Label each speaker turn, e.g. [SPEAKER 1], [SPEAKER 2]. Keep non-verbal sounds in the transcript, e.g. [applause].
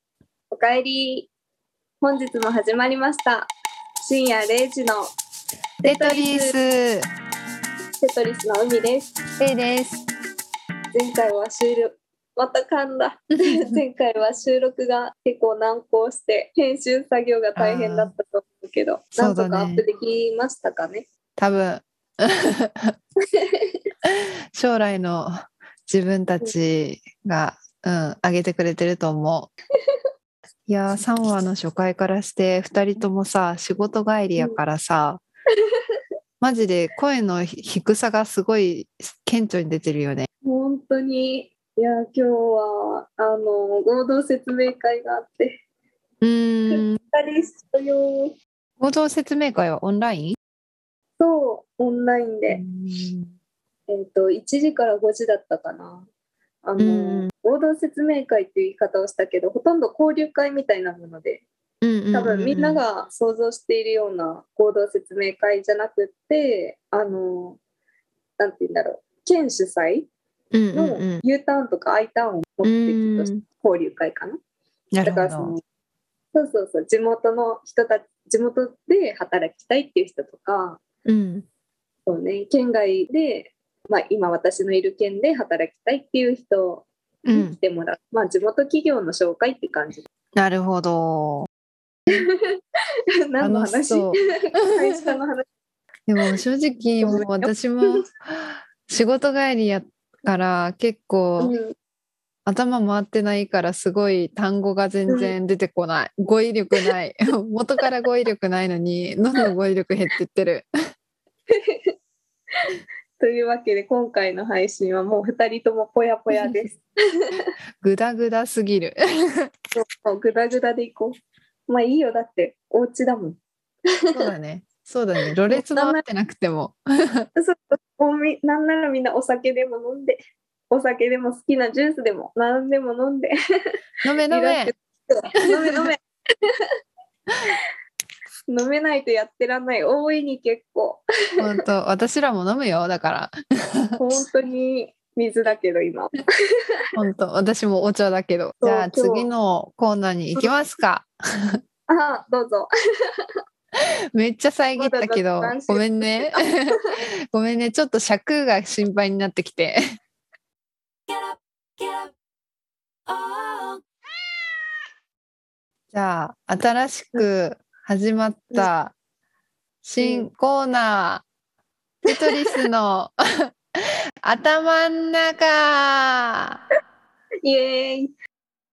[SPEAKER 1] おかえり。本日も始まりました。深夜0時の
[SPEAKER 2] テトリス。レ
[SPEAKER 1] テトリスの海です。
[SPEAKER 2] イです。
[SPEAKER 1] 前回は収録、また噛ん
[SPEAKER 2] [laughs]
[SPEAKER 1] だ。前回は収録が結構難航して、編集作業が大変だったと思うけど、
[SPEAKER 2] ー
[SPEAKER 1] なん
[SPEAKER 2] そう
[SPEAKER 1] とか
[SPEAKER 2] だ
[SPEAKER 1] ア
[SPEAKER 2] ね
[SPEAKER 1] ップできましたかね。
[SPEAKER 2] 多
[SPEAKER 1] [laughs]
[SPEAKER 2] 分。将来の自分たちが、うん、上げてくれてると思う。いやー、3話の初回からして、2人ともさ、仕事帰りやからさ、マジで声の低さがすごい顕著に出てるよね。
[SPEAKER 1] 本当に、いや、今日は、あの、合同説明会があって、
[SPEAKER 2] うーん。
[SPEAKER 1] 二人したよ。
[SPEAKER 2] 合同説明会はオンライン
[SPEAKER 1] と、オンラインで。えっ、と、1時から5時だったかな。あの、
[SPEAKER 2] うん
[SPEAKER 1] 合同説明会っていう言い方をしたけど、ほとんど交流会みたいなもので、多
[SPEAKER 2] 多
[SPEAKER 1] 分みんなが想像しているような合同説明会じゃなくって、あの、なんて言うんだろう、県主催の U ターンとか I ターンを目的とし
[SPEAKER 2] う
[SPEAKER 1] て
[SPEAKER 2] ん
[SPEAKER 1] 交流会かな。
[SPEAKER 2] な
[SPEAKER 1] だ
[SPEAKER 2] るほ
[SPEAKER 1] からそ
[SPEAKER 2] ど
[SPEAKER 1] の、そうそうそう、地元の人たち、地元で働きたいっていう人とか、
[SPEAKER 2] うん
[SPEAKER 1] そうね、県外で、まあ、今私のいる県で働きたいっていう人
[SPEAKER 2] う
[SPEAKER 1] に来
[SPEAKER 2] ん、
[SPEAKER 1] てもらう、まあ、地元企業の紹介って感じ
[SPEAKER 2] なるほど。
[SPEAKER 1] 何の
[SPEAKER 2] 楽し
[SPEAKER 1] 話
[SPEAKER 2] そう
[SPEAKER 1] 会社の話
[SPEAKER 2] でも正直もう [laughs] 私も仕事帰りやから結構
[SPEAKER 1] うん
[SPEAKER 2] 頭回ってないからすごい単語が全然出てこない。語彙力ない。 [laughs] 元から語彙力ないのにどんどん語彙力減ってってる。
[SPEAKER 1] というわけで今回の配信はもう2人ともぽやぽやです。
[SPEAKER 2] グダグダすぎる。
[SPEAKER 1] もうグダグダでいこう。まあいいよだってお家だもん。
[SPEAKER 2] そうだね。そうだね。ろれつ回ってなくても。
[SPEAKER 1] そうおみなんならみんなお酒でも飲んでお酒でも好きなジュースでも何でも飲んで
[SPEAKER 2] 飲め飲
[SPEAKER 1] リラッ
[SPEAKER 2] め
[SPEAKER 1] ク。ス飲め飲め飲めないとやってらんない大いに結構
[SPEAKER 2] 本当私らも飲むよ。だから。
[SPEAKER 1] 本当に水だけど今
[SPEAKER 2] 本当私もお茶だけど。
[SPEAKER 1] そ
[SPEAKER 2] じ
[SPEAKER 1] う
[SPEAKER 2] ゃあ
[SPEAKER 1] そう
[SPEAKER 2] 次のコーナーに行きますか。
[SPEAKER 1] あどうぞ
[SPEAKER 2] めっちゃ遮ったけど
[SPEAKER 1] まだ脱、
[SPEAKER 2] ごめ
[SPEAKER 1] 線
[SPEAKER 2] ん [laughs] ね。ごめんね。ちょっと尺が心配になってきて。じゃあ、新しく始まった新コーナー、テトリスの [laughs] 頭ん中。
[SPEAKER 1] イエーイ